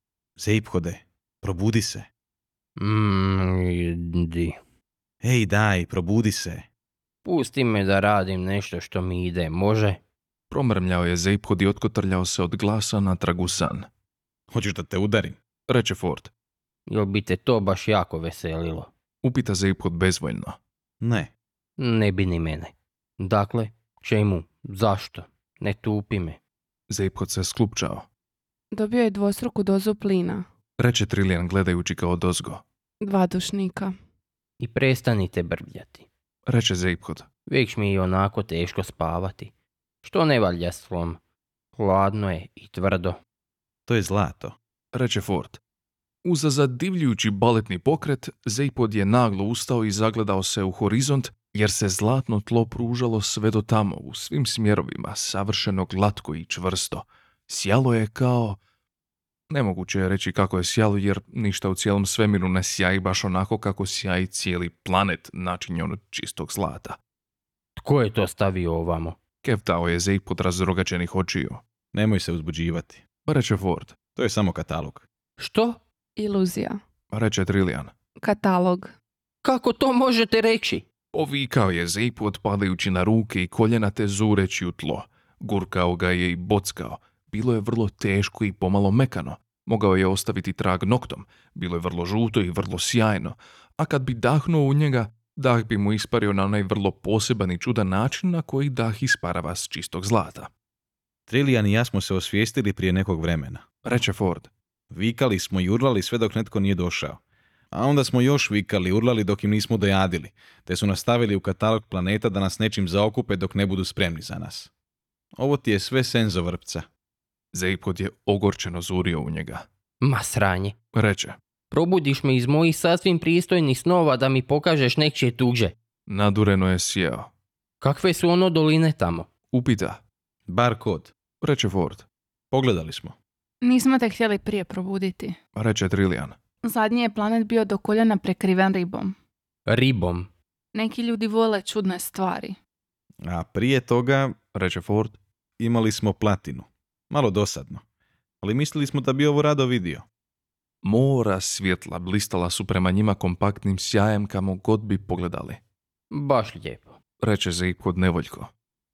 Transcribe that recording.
Zeiphode, probudi se. Mm, di. Ej, daj, probudi se. Pusti me da radim nešto što mi ide, može? Promrmljao je Zeiphod i otkotrljao se od glasa natrag u san. Hoćeš da te udarim? Reče Ford. Jel bi te to baš jako veselilo? Upita Zeiphod bezvoljno. Ne. Ne bi ni mene. Dakle, čemu? Zašto? Ne tupi me. Zeiphod se sklupčao. Dobio je dvostruku dozu plina, Reče Trilijan gledajući kao dozgo. dva dušnika. I prestanite brbljati. Reče Zeiphod. Već mi je onako teško spavati. Što ne valja slom? Hladno je i tvrdo. To je zlato. Reče Ford. Uza zadivljujući baletni pokret, Zeiphod je naglo ustao i zagledao se u horizont, jer se zlatno tlo pružalo sve do tamo, u svim smjerovima, savršeno glatko i čvrsto. Sjalo je kao... Nemoguće je reći kako je sjalo, jer ništa u cijelom svemiru ne sjaji baš onako kako sjaji cijeli planet načinjen od čistog zlata. Tko je to stavio ovamo? Kevtao je Zeiphod razrogačenih očiju. Nemoj se uzbuđivati. Reče Ford. To je samo katalog. Što? Iluzija. Reče Trilijan. Katalog. Kako to možete reći? Ovikao je Zeipu odpadajući na ruke i koljena te zureći u tlo. Gurkao ga je i bockao. Bilo je vrlo teško i pomalo mekano. Mogao je ostaviti trag noktom. Bilo je vrlo žuto i vrlo sjajno. A kad bi dahnuo u njega, dah bi mu ispario na onaj vrlo poseban i čudan način na koji dah isparava s čistog zlata. Trilijan i ja smo se osvijestili prije nekog vremena. Reče Ford. Vikali smo i urlali sve dok netko nije došao. A onda smo još vikali i urlali dok im nismo dojadili, te su nastavili u katalog planeta da nas nečim zaokupe dok ne budu spremni za nas. Ovo ti je sve senzo vrpca. Zeipod je ogorčeno zurio u njega. Ma sranje. Reče. Probudiš me iz mojih sasvim pristojnih snova da mi pokažeš nečije tuđe. Nadureno je sjeo. Kakve su ono doline tamo? Upita. Bar kod. Reče Ford. Pogledali smo. Nismo te htjeli prije probuditi. Reče Trilijan. Zadnji je planet bio do koljena prekriven ribom. Ribom. Neki ljudi vole čudne stvari. A prije toga Reče Ford. imali smo platinu. Malo dosadno. Ali mislili smo da bi ovo rado vidio. Mora svjetla blistala su prema njima kompaktnim sjajem kamo god bi pogledali, Baš lijepo. reče Zeiphod nevoljko.